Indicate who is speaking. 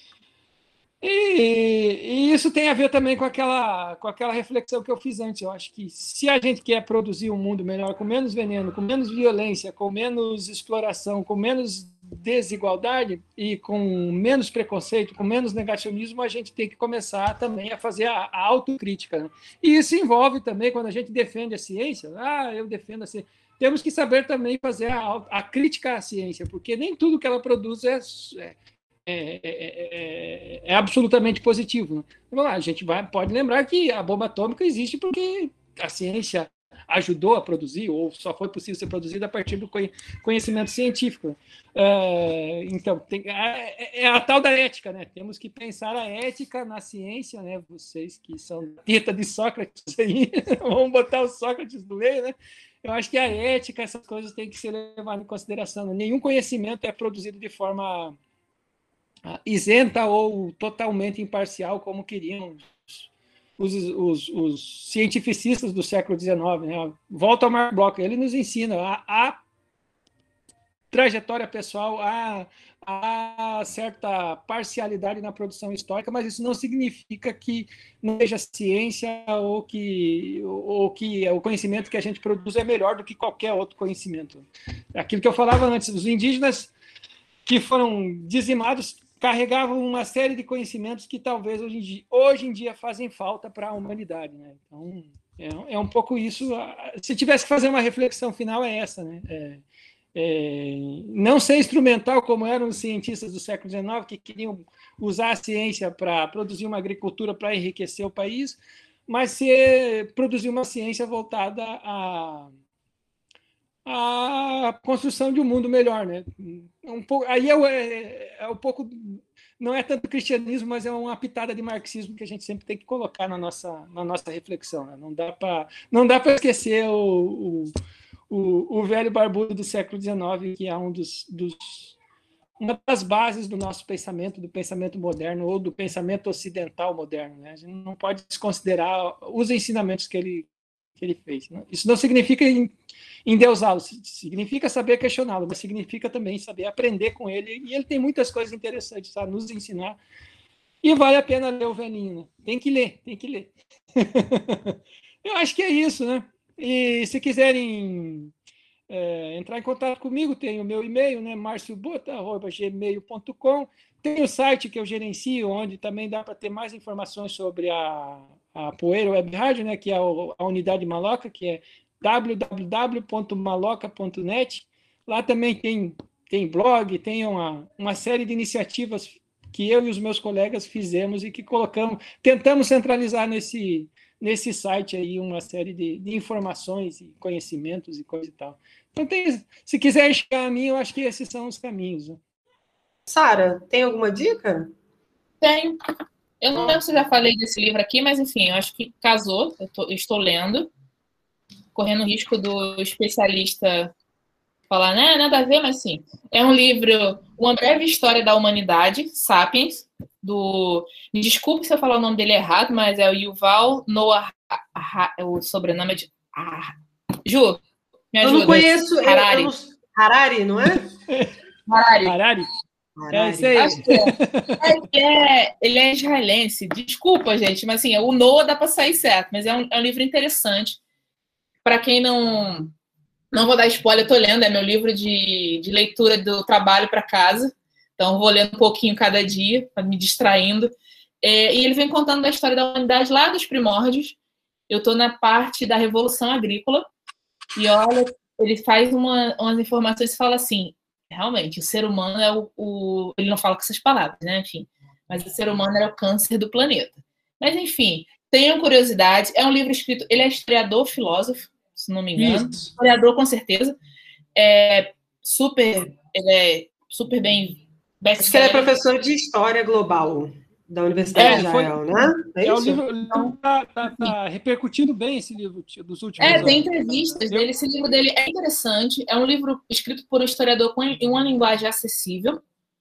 Speaker 1: E, e, isso tem a ver também com aquela, com aquela reflexão que eu fiz antes. Eu acho que se a gente quer produzir um mundo melhor, com menos veneno, com menos violência, com menos exploração, com menos desigualdade e com menos preconceito, com menos negacionismo, a gente tem que começar também a fazer a, a autocrítica. Né? E isso envolve também quando a gente defende a ciência. Ah, eu defendo a ciência. Temos que saber também fazer a, a crítica à ciência, porque nem tudo que ela produz é, é é, é, é, absolutamente positivo. Né? A gente vai, pode lembrar que a bomba atômica existe porque a ciência ajudou a produzir, ou só foi possível ser produzida a partir do conhecimento científico. É, então, tem, é, a tal da ética, né? Temos que pensar a ética na ciência, né? Vocês que são teta de Sócrates aí, vamos botar o Sócrates no meio, né? Eu acho que a ética, essas coisas têm que ser levadas em consideração. Nenhum conhecimento é produzido de forma isenta ou totalmente imparcial, como queriam os, os, os cientificistas do século XIX. Né? Volta ao Mark Bloch, ele nos ensina a, a trajetória pessoal, a, a certa parcialidade na produção histórica, mas isso não significa que não seja ciência ou que, ou que o conhecimento que a gente produz é melhor do que qualquer outro conhecimento. Aquilo que eu falava antes, os indígenas que foram dizimados carregavam uma série de conhecimentos que talvez hoje em dia, hoje em dia fazem falta para a humanidade. Né? Então, é, é, um pouco isso. Se tivesse que fazer uma reflexão final, é essa. Né? É, é, não ser instrumental como eram os cientistas do século XIX que queriam usar a ciência para produzir uma agricultura para enriquecer o país, mas ser produzir uma ciência voltada a a construção de um mundo melhor, né? Um pouco, aí é, é, é, um pouco não é tanto cristianismo, mas é uma pitada de marxismo que a gente sempre tem que colocar na nossa na nossa reflexão. Né? Não dá para não dá para esquecer o, o, o, o, velho barbudo do século XIX, que é um dos, dos uma das bases do nosso pensamento, do pensamento moderno ou do pensamento ocidental moderno. Né? A gente não pode desconsiderar os ensinamentos que ele que ele fez. Né? Isso não significa endeusá-lo, significa saber questioná-lo, mas significa também saber aprender com ele. E ele tem muitas coisas interessantes a nos ensinar. E vale a pena ler o velhinho. Né? Tem que ler, tem que ler. Eu acho que é isso, né? E se quiserem é, entrar em contato comigo, tem o meu e-mail, né? marciobota.gmail.com. Tem o site que eu gerencio, onde também dá para ter mais informações sobre a, a Poeira Web Rádio, né, que é a unidade Maloca, que é www.maloca.net. Lá também tem, tem blog, tem uma, uma série de iniciativas que eu e os meus colegas fizemos e que colocamos, tentamos centralizar nesse, nesse site aí uma série de, de informações e conhecimentos e coisa e tal. Então, tem, se quiser chegar a mim, eu acho que esses são os caminhos. Né?
Speaker 2: Sara, tem alguma dica?
Speaker 3: Tem. Eu não lembro se eu já falei desse livro aqui, mas enfim, eu acho que casou. Eu, tô, eu estou lendo, correndo o risco do especialista falar, né, nada a ver, mas sim. É um livro, Uma Breve História da Humanidade, Sapiens, do. Me desculpe se eu falar o nome dele errado, mas é o Yuval Noah. O sobrenome é de. Ah, Ju,
Speaker 2: me ajuda. Eu não conheço. Harari. Eu, eu não... Harari, não é?
Speaker 1: Harari. Harari.
Speaker 3: É isso aí. É. é, ele é israelense. Desculpa, gente, mas assim, o Noah dá para sair certo, mas é um, é um livro interessante. Para quem não. Não vou dar spoiler, eu tô lendo, é meu livro de, de leitura do trabalho para casa. Então, vou lendo um pouquinho cada dia, me distraindo. É, e ele vem contando da história da humanidade lá dos primórdios. Eu estou na parte da Revolução Agrícola. E olha, ele faz uma, umas informações e fala assim: realmente, o ser humano é o, o, Ele não fala com essas palavras, né? Enfim. Mas o ser humano é o câncer do planeta. Mas, enfim, tenham curiosidade. É um livro escrito. Ele é historiador, filósofo, se não me engano. Isso. Historiador, com certeza. É super. Ele é super bem.
Speaker 2: Acho que ele é professor de história global da Universidade é, de Israel, foi, né?
Speaker 1: É, é o livro está tá, tá repercutindo bem esse livro dos últimos
Speaker 3: é, anos. É, tem entrevistas dele. Esse livro dele é interessante. É um livro escrito por um historiador com uma linguagem acessível.